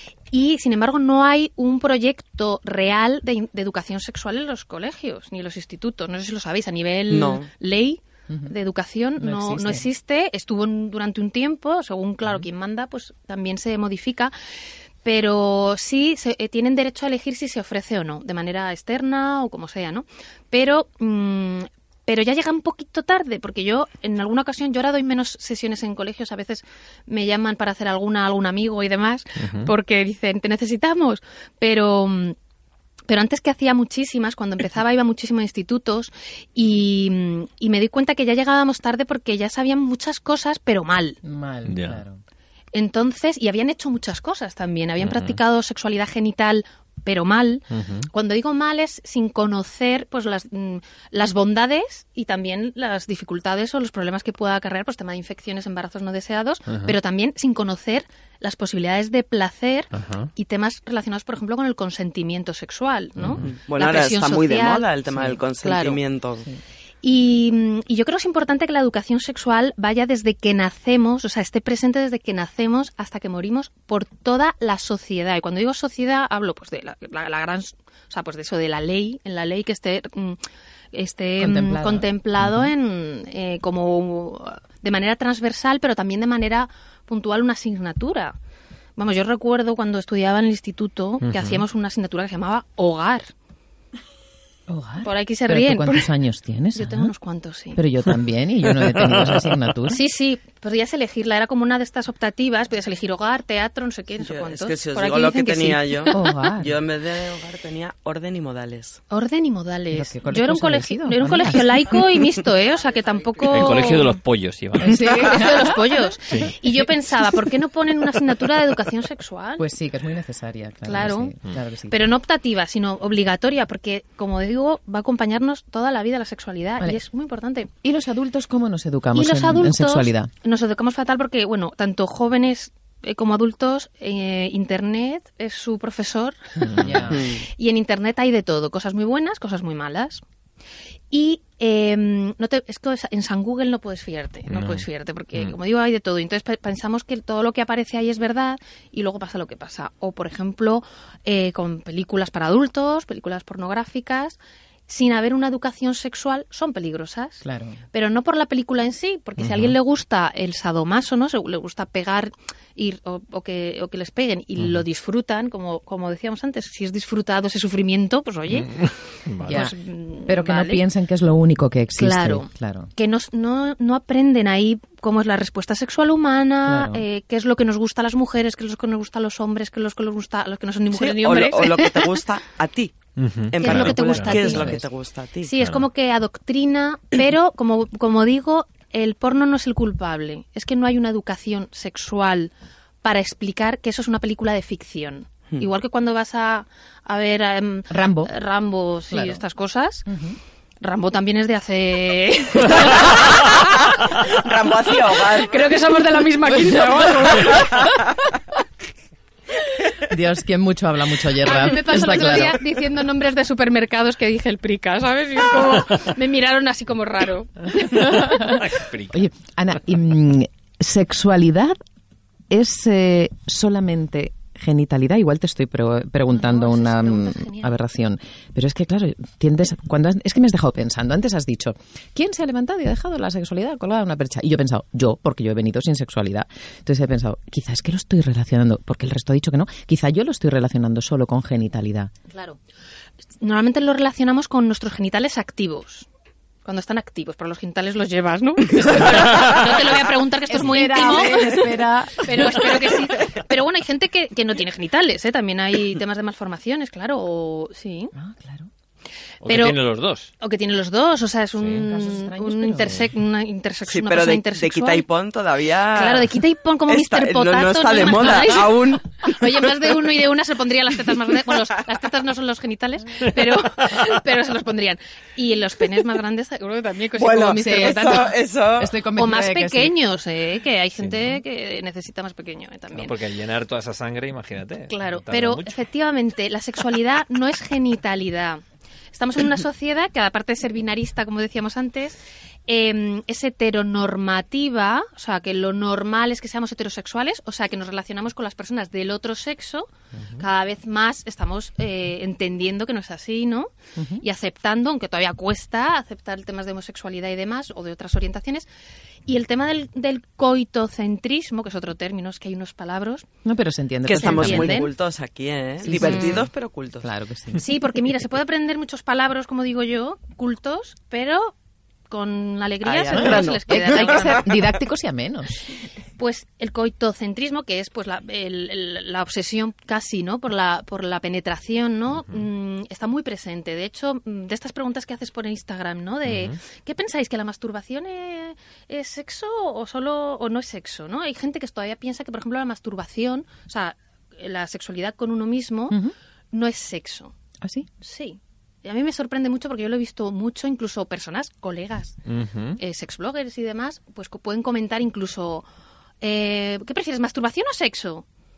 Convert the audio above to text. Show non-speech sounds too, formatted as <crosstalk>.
y, sin embargo, no hay un proyecto real de, in- de educación sexual en los colegios ni en los institutos. No sé si lo sabéis, a nivel No. ley de educación No no, no existe. Estuvo en- durante un tiempo, según, claro, quien manda, pues también se modifica. Pero sí se, eh, tienen derecho a elegir si se ofrece o no, de manera externa o como sea, ¿no? Pero, mm, pero ya llega un poquito tarde, porque yo en alguna ocasión, yo ahora doy menos sesiones en colegios, a veces me llaman para hacer alguna, algún amigo y demás, porque dicen, te necesitamos, pero... mm, Pero antes que hacía muchísimas, cuando empezaba iba muchísimo a institutos y, mm, y me di cuenta que ya llegábamos tarde porque ya sabían muchas cosas, pero mal. Mal, Ya. claro. Entonces, y habían hecho muchas cosas también. Habían practicado sexualidad genital, pero mal. Cuando digo mal es sin conocer pues las, mm, las bondades y también las dificultades o los problemas que pueda acarrear, pues tema de infecciones, embarazos no deseados, Ajá. pero también sin conocer las posibilidades de placer Ajá. y temas relacionados, por ejemplo, con el consentimiento sexual, ¿no? La Bueno, ahora presión está muy de social. moda el tema Sí, del claro. consentimiento. Y, mm, y yo creo que es importante que la educación sexual vaya desde que nacemos, o sea, esté presente desde que nacemos hasta que morimos por toda la sociedad. Y cuando digo sociedad, hablo pues de la, la- la gran, o sea, pues de eso, de la ley, en la ley que esté, mm, esté mm, Contemplado. contemplado, en, eh, como uh, de manera transversal, pero también de manera puntual una asignatura. Vamos, yo recuerdo cuando estudiaba en el instituto que hacíamos una asignatura que se llamaba hogar. Hogar. Por aquí se ¿Pero Oh, tú ríen. ¿Cuántos años tienes? Yo Ana? tengo unos cuantos, sí. Pero yo también, y yo no he tenido esa asignatura. <laughs> Sí, sí, podías elegirla, era como una de estas optativas, podías elegir hogar, teatro, no sé qué, no sé Yo- cuántos. es que si os Por digo aquí lo que dicen sí. Oh, ah. tenía yo, Hogar. yo en vez de hogar tenía orden y modales. Orden y Pero modales. qué Yo era un, colegios habéis colegio, ido, era un María. colegio laico y mixto, ¿eh? O sea <laughs> que tampoco... El colegio de los pollos, <laughs> Iván. Sí. El colegio de los pollos. Y yo pensaba, ¿por qué no ponen una asignatura de educación sexual? Pues sí, que es muy necesaria, claro. Claro. que sí, claro que sí. Pero no optativa, sino obligatoria, porque, como digo, va a acompañarnos toda la vida la sexualidad Vale. y es muy importante. ¿Y los adultos cómo nos educamos y los en, en adultos <laughs> sexualidad? Nos educamos fatal porque, bueno, tanto jóvenes eh, como adultos, eh, Internet es su profesor Mm, Ah. Ya. Hmm. y en Internet hay de todo, cosas muy buenas, cosas muy malas. Y eh, no te, es que en San Google no puedes fiarte, no, No. puedes fiarte, porque Mm. como digo, hay de todo. Entonces pe- pensamos que todo lo que aparece ahí es verdad y luego pasa lo que pasa. O, por ejemplo, eh, con películas para adultos, películas pornográficas, sin haber una educación sexual, son peligrosas Claro. pero no por la película en sí, porque si a alguien le gusta el sadomaso, ¿no? Se- Le gusta pegar ir, o, o que, o que les peguen y lo disfrutan, como, como decíamos antes, si es disfrutado ese sufrimiento, pues oye, Vale. Ya. pues, mm, Pero que no vale. piensen que es lo único que existe. Claro. que no, no, no aprenden ahí cómo es la respuesta sexual humana, Claro. eh, qué es lo que nos gusta a las mujeres, qué es lo que nos gusta a los hombres, qué es lo que nos gusta a los que no son ni Sí, mujeres ni o, lo, hombres. o lo que te gusta a ti. Ujú. En ¿Qué es lo que te particular. gusta a ¿Qué ti? es lo Eso que es. te gusta a ti? Sí, es Claro. como <clears throat> que adoctrina, pero como, como digo, el porno no es el culpable. Es que no hay una educación sexual para explicar que eso es una película de ficción. Hmm. Igual que cuando vas a, a ver em, Rambo. Rambo, sí, Oh. Claro. estas cosas. Rambo también es <laughs> de hace... <laughs> Rambo hacia hogar. Creo que somos de la misma Pues <laughs> quinta. Dios, quien mucho habla, mucho hierba. A mí me pasó el Está otro claro. día diciendo nombres de supermercados que dije el prica, ¿sabes? Y es <laughs> como- me miraron así como raro. Explica. Oye, Ana, y, mm, ¿sexualidad es eh, solamente genitalidad? Igual te estoy pre- preguntando No, esa es una una pregunta mm, genial. aberración. Pero es que, claro, tiendes. Cuando has- es que me has dejado pensando. Antes has dicho, ¿quién se ha levantado y ha dejado la sexualidad colgada en una percha? Y yo he pensado, yo, porque yo he venido sin sexualidad. Entonces he pensado, quizás que lo estoy relacionando, porque el resto ha dicho que no. Quizá yo lo estoy relacionando solo con genitalidad. Claro. Normalmente lo relacionamos con nuestros genitales activos. Cuando están activos, pero los genitales los llevas, ¿no? <laughs> No te lo voy a preguntar, que esto es muy íntimo. Pero espero que sí. Pero bueno, hay gente que, que no tiene genitales, ¿eh? También hay temas de malformaciones, claro, o sí. Ah, claro. O Pero- que tiene los dos. O que tiene los dos, o sea, es un, Casos extraños, un pero- intersec- una intersección. Sí, una pero persona de, de intersexual. quita y pon todavía. Claro, de quita y pon como Está- Mr. no- Potato. No, está de os moda imagináis? <laughs> aún. Oye, más de uno y de una se pondrían las tetas más grandes. Bueno, los- las tetas no son los genitales, pero, pero se los pondrían. Y los penes más grandes, seguro que también, cosas Bueno, como Mr. sí, Potato. eso, eso- Estoy O convencida más de que sí. pequeños, ¿eh? que hay gente que necesita más pequeño eh, No, también. porque al llenar toda esa sangre, imagínate. Claro, tarda pero ¿eh? mucho. efectivamente la sexualidad no es genitalidad. Estamos en una sociedad que, aparte de ser binarista, como decíamos antes, eh, es heteronormativa, o sea, que lo normal es que seamos heterosexuales, o sea, que nos relacionamos con las personas del otro sexo. Cada vez más estamos eh, entendiendo que no es así, ¿no? Y aceptando, aunque todavía cuesta aceptar temas de homosexualidad y demás, o de otras orientaciones. Y el tema del, del coitocentrismo, que es otro término, es que hay unos palabras No, pero se entiende. Que estamos muy perfectamente. entiende. cultos aquí, ¿eh? Sí, Divertidos, pero cultos. Claro que sí. Sí, porque mira, se puede aprender muchos palabras, como digo yo, cultos, pero con alegría Ay, seguro al que se grano. les queda. Hay que ser didácticos y amenos. pues el coitocentrismo, que es pues la, el- el- la obsesión casi, ¿no? Por la, por la penetración, ¿no? Mm, está muy presente. De hecho, mm, de estas preguntas que haces por Instagram, ¿no? De ¿qué pensáis? ¿Que la masturbación eh, es, sexo o solo o no es sexo? ¿No? Hay gente que todavía piensa que, por ejemplo, la masturbación, o sea, la sexualidad con uno mismo, Mm. Ujú. no es sexo. ¿Ah, sí? Sí. Y A mí me sorprende mucho porque yo lo he visto mucho, incluso personas, colegas, Ujú. eh, sexbloggers y demás, pues co- pueden comentar incluso, eh, ¿qué prefieres, masturbación o sexo?